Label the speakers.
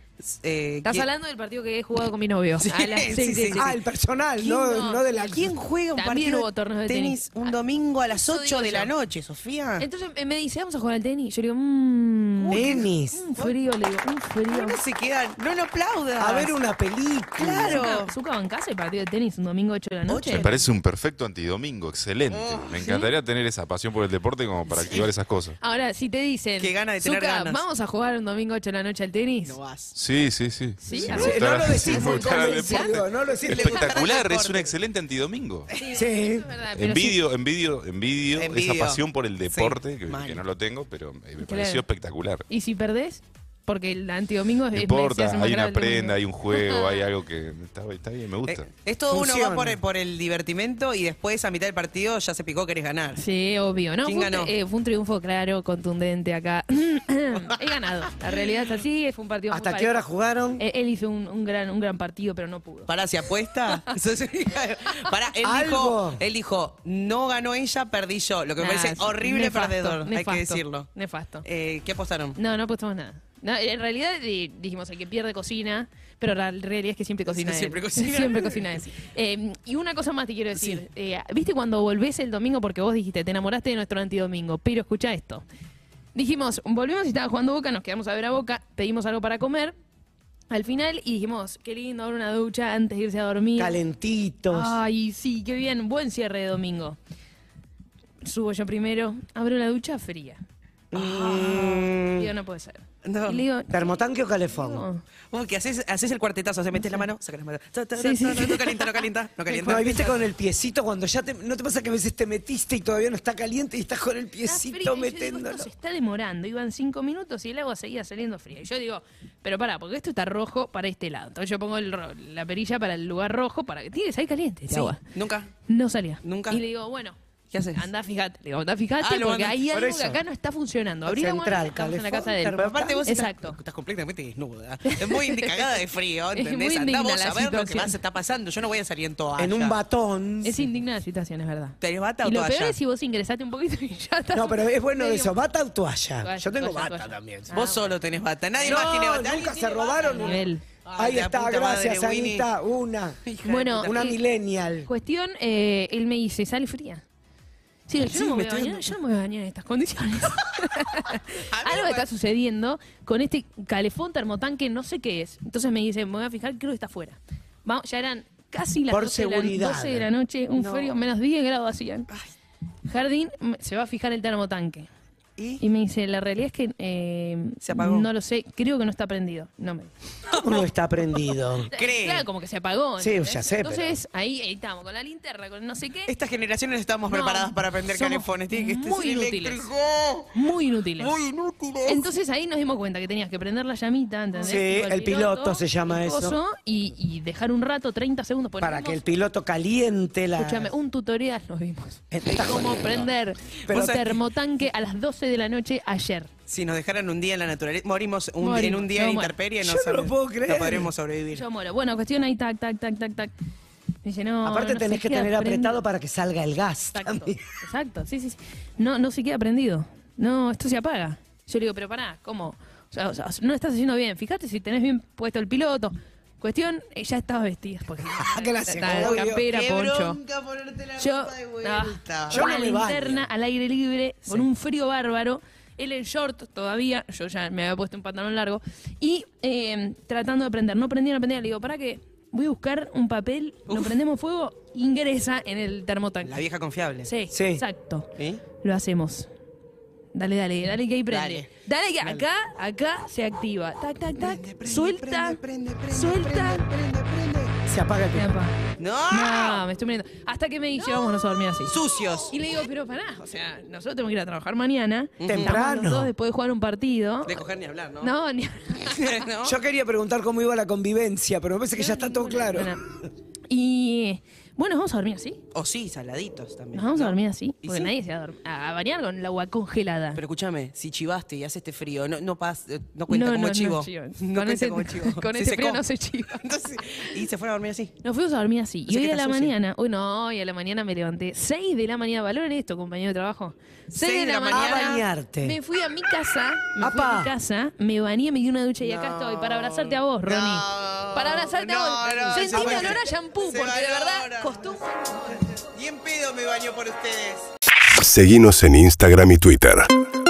Speaker 1: eh,
Speaker 2: Estás
Speaker 1: que-
Speaker 2: hablando del partido que he jugado con mi novio.
Speaker 1: Sí,
Speaker 2: A la-
Speaker 1: sí, sí.
Speaker 3: Ah, el personal,
Speaker 1: ¿Quién
Speaker 3: no,
Speaker 2: no?
Speaker 3: no de la.
Speaker 1: ¿Quién juega un
Speaker 2: También
Speaker 1: partido
Speaker 2: hubo torneos de tenis.
Speaker 1: un domingo a las
Speaker 2: Eso
Speaker 1: 8
Speaker 2: digo
Speaker 1: de
Speaker 2: yo.
Speaker 1: la noche, Sofía?
Speaker 2: Entonces eh, me dice, vamos a jugar al tenis. Yo le digo, mmm.
Speaker 3: Tenis.
Speaker 2: Un frío, le digo, un frío.
Speaker 1: No se quedan, no lo aplaudas.
Speaker 3: A ver una película.
Speaker 1: Claro.
Speaker 2: Zuka bancás el partido de tenis un domingo 8 de la noche.
Speaker 4: Me parece un perfecto antidomingo, excelente. Me encantaría tener esa pasión por el deporte como para activar esas cosas.
Speaker 2: Ahora, si te dicen,
Speaker 1: Qué gana de tener
Speaker 2: "Zuka,
Speaker 1: ganas".
Speaker 2: vamos a jugar un domingo 8 de la noche al tenis.
Speaker 1: No vas.
Speaker 4: Sí, sí, sí.
Speaker 2: Sí,
Speaker 4: Si
Speaker 2: a
Speaker 4: me
Speaker 2: ver.
Speaker 4: gustara-
Speaker 3: Ah, No lo decís
Speaker 4: si me
Speaker 3: con
Speaker 4: gustara el
Speaker 2: convicción,
Speaker 4: deporte.
Speaker 3: no lo decís.
Speaker 4: Espectacular, es un
Speaker 1: Deporte.
Speaker 4: excelente antidomingo.
Speaker 3: Ah, Sí.
Speaker 2: Es verdad, pero sí.
Speaker 4: Envidio, envidio, envidio,
Speaker 1: Envidio.
Speaker 4: esa pasión por el deporte,
Speaker 1: Sí,
Speaker 4: que,
Speaker 1: mal.
Speaker 4: que no lo tengo, pero eh, me pareció espectacular.
Speaker 2: ¿Y si perdés? Porque el antidomingo es
Speaker 4: No
Speaker 2: es- se
Speaker 4: importa,
Speaker 2: hace más
Speaker 4: hay una
Speaker 2: grave el domingo.
Speaker 4: prenda, hay un juego, hay algo que está, está bien, me gusta.
Speaker 1: Eh, es todo uno
Speaker 3: Funciona.
Speaker 1: va por el, por el divertimento y después a mitad del partido ya se picó, querés ganar.
Speaker 2: Sí, obvio. No,
Speaker 1: ¿Quién
Speaker 2: fue, un-
Speaker 1: ganó?
Speaker 2: eh, fue un triunfo claro, contundente acá. He ganado. La realidad es así, fue un partido muy
Speaker 3: ¿Hasta qué
Speaker 2: parejo.
Speaker 3: hora jugaron?
Speaker 2: Eh, él hizo un, un gran, un gran partido, pero no pudo.
Speaker 1: Pará, ¿se apuesta? Pará, él
Speaker 3: Algo.
Speaker 1: dijo, él dijo, no ganó ella, perdí yo. Lo que me
Speaker 2: Nah,
Speaker 1: parece
Speaker 2: sí,
Speaker 1: horrible
Speaker 2: nefasto,
Speaker 1: perdedor, hay que
Speaker 2: nefasto,
Speaker 1: decirlo.
Speaker 2: Nefasto.
Speaker 1: Eh, ¿Qué apostaron?
Speaker 2: No, no apostamos nada. No, en realidad di- dijimos, el que pierde cocina, pero la realidad es que siempre cocina él.
Speaker 1: Siempre cocina.
Speaker 2: Siempre cocina él. Eh, y una cosa más te quiero decir. Eh, ¿Viste cuando volvés el domingo? Porque vos dijiste, te enamoraste de nuestro antidomingo, pero escucha esto. Dijimos, volvemos y estaba jugando Boca, nos quedamos a ver a Boca, pedimos algo para comer al final y dijimos, qué lindo, ahora una ducha antes de irse a dormir.
Speaker 3: Calentitos.
Speaker 2: Ay, sí, qué bien, buen cierre de domingo. Subo yo primero, abro la ducha fría.
Speaker 3: Mm.
Speaker 2: Digo, no puede ser.
Speaker 1: No.
Speaker 2: Y le digo,
Speaker 3: ¿Termotanque o calefón?
Speaker 2: no.
Speaker 1: Vos que haces, haces el cuartetazo, o sea, metes la mano, sacas la mano. ta, ta, ta,
Speaker 2: Sí, sí.
Speaker 1: ta, ta, No calienta, no calienta, no calienta.
Speaker 3: No, y viste con el piecito cuando ya te. ¿No te pasa que a veces te metiste y todavía no está caliente y estás con el
Speaker 2: Está fría.
Speaker 3: piecito
Speaker 2: Y yo digo,
Speaker 3: metiéndolo?
Speaker 2: esto se está demorando. Iban cinco minutos y el agua seguía saliendo fría. Y yo digo, pero pará, porque esto está rojo para este lado. Entonces yo pongo el ro- la perilla para el lugar rojo para que tires ahí caliente ese
Speaker 1: Sí,
Speaker 2: agua.
Speaker 1: Nunca.
Speaker 2: No salía.
Speaker 1: Nunca.
Speaker 2: Y le digo, bueno.
Speaker 1: ¿Qué haces?
Speaker 2: Andá, fíjate. Le digo, andá, fíjate,
Speaker 1: Ah, lo
Speaker 2: porque
Speaker 1: mandé.
Speaker 2: ahí hay
Speaker 3: Por
Speaker 2: algo que
Speaker 3: eso.
Speaker 2: acá no está funcionando. Abrí la
Speaker 3: Central,
Speaker 2: agua, estamos en la
Speaker 3: calefón,
Speaker 2: casa de él.
Speaker 1: Pero aparte vos
Speaker 2: Exacto.
Speaker 1: Estás, estás completamente desnuda. Es muy indicada de frío,
Speaker 2: Es
Speaker 1: ¿entendés?
Speaker 2: muy
Speaker 1: Andá
Speaker 2: indigna
Speaker 1: vos
Speaker 2: la
Speaker 1: a ver lo que
Speaker 2: situación.
Speaker 1: más está pasando. Yo no voy a salir en toalla.
Speaker 3: En un batón.
Speaker 2: Es indigna la situación, es verdad.
Speaker 1: ¿Tenés bata o
Speaker 2: Y lo
Speaker 1: toalla?
Speaker 2: peor es si vos ingresaste un poquito y ya está.
Speaker 3: No, pero es bueno
Speaker 2: medio-
Speaker 3: eso, bata o toalla.
Speaker 2: Toalla,
Speaker 3: Yo tengo
Speaker 2: toalla,
Speaker 3: bata
Speaker 2: toalla.
Speaker 3: también.
Speaker 2: Ah,
Speaker 1: Vos solo tenés bata. Nadie
Speaker 3: No,
Speaker 1: más tiene bata.
Speaker 3: nunca
Speaker 1: ¿Alguien
Speaker 3: se
Speaker 1: tiene
Speaker 3: robaron.
Speaker 1: bata?
Speaker 2: Nivel.
Speaker 1: Ay,
Speaker 3: Ahí
Speaker 1: la
Speaker 3: está,
Speaker 1: puta madre,
Speaker 3: gracias,
Speaker 1: Winnie.
Speaker 3: Anita. Una.
Speaker 1: Hija de
Speaker 2: Bueno,
Speaker 1: puta.
Speaker 3: Una
Speaker 2: eh,
Speaker 3: millennial.
Speaker 2: Cuestión, eh, él me dice, sale fría. Sí, yo,
Speaker 1: Sí,
Speaker 2: no me
Speaker 1: me
Speaker 2: voy a
Speaker 1: estoy
Speaker 2: bañar,
Speaker 1: dando-
Speaker 2: yo no me voy a bañar en estas condiciones.
Speaker 1: A mí
Speaker 2: Algo
Speaker 1: me-
Speaker 2: está sucediendo con este calefón termotanque, no sé qué es. Entonces me dice, me voy a fijar, creo que está afuera. Vamos, ya eran casi las
Speaker 3: Por
Speaker 2: 12 de, la,
Speaker 3: seguridad.
Speaker 2: 12 de la noche, un frío, menos 10 grados hacían. Jardín mm, se va a fijar el termotanque.
Speaker 1: ¿Y?
Speaker 2: Y me dice, la realidad es que eh,
Speaker 1: Se apagó.
Speaker 2: no lo sé, creo que no está prendido. No me
Speaker 3: Uno está prendido.
Speaker 1: Cree.
Speaker 2: Claro, como que se apagó.
Speaker 3: Sí,
Speaker 2: ¿entendés?
Speaker 3: ya sé, pero-
Speaker 2: Entonces, ahí, ahí estábamos, con la linterna, con no sé qué.
Speaker 1: Estas generaciones estamos
Speaker 2: No,
Speaker 1: preparadas para aprender
Speaker 2: somos
Speaker 1: calefones. Tiene que estar
Speaker 2: muy inútiles.
Speaker 1: eléctrico.
Speaker 2: Muy inútiles.
Speaker 1: Muy inútiles.
Speaker 2: Entonces ahí nos dimos cuenta que tenías que prender la llamita, ¿entendés?
Speaker 3: Sí,
Speaker 2: Tipo
Speaker 3: el piloto se llama
Speaker 2: el coso,
Speaker 3: eso.
Speaker 2: Y, y dejar un rato, 30 segundos. porque
Speaker 3: Para
Speaker 2: nos
Speaker 3: que el
Speaker 2: vimos-
Speaker 3: piloto caliente la.
Speaker 2: Escúchame, un tutorial nos vimos.
Speaker 3: Está
Speaker 2: Cómo prender
Speaker 3: Pero-
Speaker 2: un termotanque a las 12 de la noche ayer.
Speaker 1: Si nos dejaran un día en la naturaleza, morimos, un-
Speaker 2: Morimos,
Speaker 1: en un día
Speaker 2: yo
Speaker 1: de
Speaker 2: muero.
Speaker 1: intemperie.
Speaker 3: Yo no
Speaker 1: sobre-
Speaker 3: lo puedo creer.
Speaker 1: No podríamos sobrevivir.
Speaker 2: Yo muero. Bueno, cuestión ahí, tac, tac, tac, tac, tac. Me dice, no, no,
Speaker 3: Aparte
Speaker 2: no
Speaker 3: tenés
Speaker 2: se
Speaker 3: que
Speaker 2: queda
Speaker 3: tener
Speaker 2: prendido.
Speaker 3: apretado para que salga el gas.
Speaker 2: Exacto,
Speaker 3: también.
Speaker 2: exacto, sí, sí, sí. No, no se queda prendido. No, esto se apaga. Yo le digo, pero pará, ¿cómo? O sea, o sea, no lo estás haciendo bien. Fíjate si tenés bien puesto el piloto. Cuestión, eh, ya estabas vestida. Porque,
Speaker 3: Gracias,
Speaker 2: Está-
Speaker 3: Ah, obvio.
Speaker 2: campera,
Speaker 1: Qué
Speaker 2: poncho.
Speaker 1: bronca ponerte la
Speaker 2: Yo,
Speaker 1: ropa de
Speaker 2: ah,
Speaker 1: vuelta.
Speaker 3: Yo
Speaker 2: una
Speaker 3: no me baño.
Speaker 2: linterna al aire libre, con un frío bárbaro. Él en short todavía, yo ya me había puesto un pantalón largo. Y eh, tratando de prender, no prendía, no prendía. Le digo, ¿para qué? Voy a buscar un papel, lo prendemos fuego, ingresa en el termotanque.
Speaker 1: La vieja confiable.
Speaker 2: Sí,
Speaker 3: Sí.
Speaker 2: exacto.
Speaker 1: ¿Eh?
Speaker 2: Lo hacemos. Dale, dale, dale que ahí prende.
Speaker 1: Dale.
Speaker 2: Dale, que acá, acá se activa. Tac, tac, tac.
Speaker 1: Prende, prende,
Speaker 2: suelta.
Speaker 1: prende, prende,
Speaker 2: suelta.
Speaker 1: prende, prende, prende.
Speaker 3: Se apaga el
Speaker 2: Y
Speaker 3: piloto.
Speaker 2: apa.
Speaker 1: ¡No!
Speaker 2: No, me estoy muriendo. Hasta que me dice, vámonos a dormir así.
Speaker 1: Sucios.
Speaker 2: Y le digo, pero pará, o sea, nosotros tenemos que ir a trabajar mañana. Estamos los
Speaker 3: Temprano.
Speaker 2: dos después de jugar un partido.
Speaker 1: De coger ni hablar, ¿no?
Speaker 2: No, ni.
Speaker 1: ¿No?
Speaker 3: Yo quería preguntar cómo iba la convivencia, pero me parece que ya está todo claro.
Speaker 2: Bueno, Y Bueno, vamos a dormir así.
Speaker 1: O sí, saladitos también.
Speaker 2: Nos vamos a
Speaker 1: ¿no?
Speaker 2: dormir así.
Speaker 1: Y
Speaker 2: Porque
Speaker 1: sí.
Speaker 2: nadie se va a, dorm- a- a bañar con el agua congelada.
Speaker 1: Pero escúchame, si chivaste y hace este frío, no, no, pas- eh, no cuenta
Speaker 2: No,
Speaker 1: como
Speaker 2: no, no
Speaker 1: chivo.
Speaker 2: es chivo.
Speaker 1: No
Speaker 2: Con
Speaker 1: cuenta
Speaker 2: ese-
Speaker 1: como chivo.
Speaker 2: con
Speaker 1: Se
Speaker 2: ese frío
Speaker 1: secó.
Speaker 2: no se chiva.
Speaker 1: Entonces, y se fueron a dormir así.
Speaker 2: Nos fuimos a dormir así.
Speaker 1: Así
Speaker 2: y hoy
Speaker 1: que
Speaker 2: a la
Speaker 1: está sucia.
Speaker 2: mañana, hoy no, hoy a la mañana me levanté. 6 de la mañana, valoren esto, compañero de trabajo. 6 de, la, mañana.
Speaker 3: A bañarte.
Speaker 2: Me fui a mi casa, me fui
Speaker 3: Apa.
Speaker 2: a mi casa, me bañé, me di una ducha y acá estoy para abrazarte a vos, Ronnie. para abrazarte
Speaker 1: no,
Speaker 2: a vos.
Speaker 1: no,
Speaker 2: Sentí
Speaker 1: se
Speaker 2: mi
Speaker 1: valora.
Speaker 2: olor a shampoo,
Speaker 1: Se
Speaker 2: porque de verdad
Speaker 1: valora.
Speaker 2: costó un
Speaker 1: Y en pedo me baño por ustedes.
Speaker 5: Seguinos en Instagram y Twitter.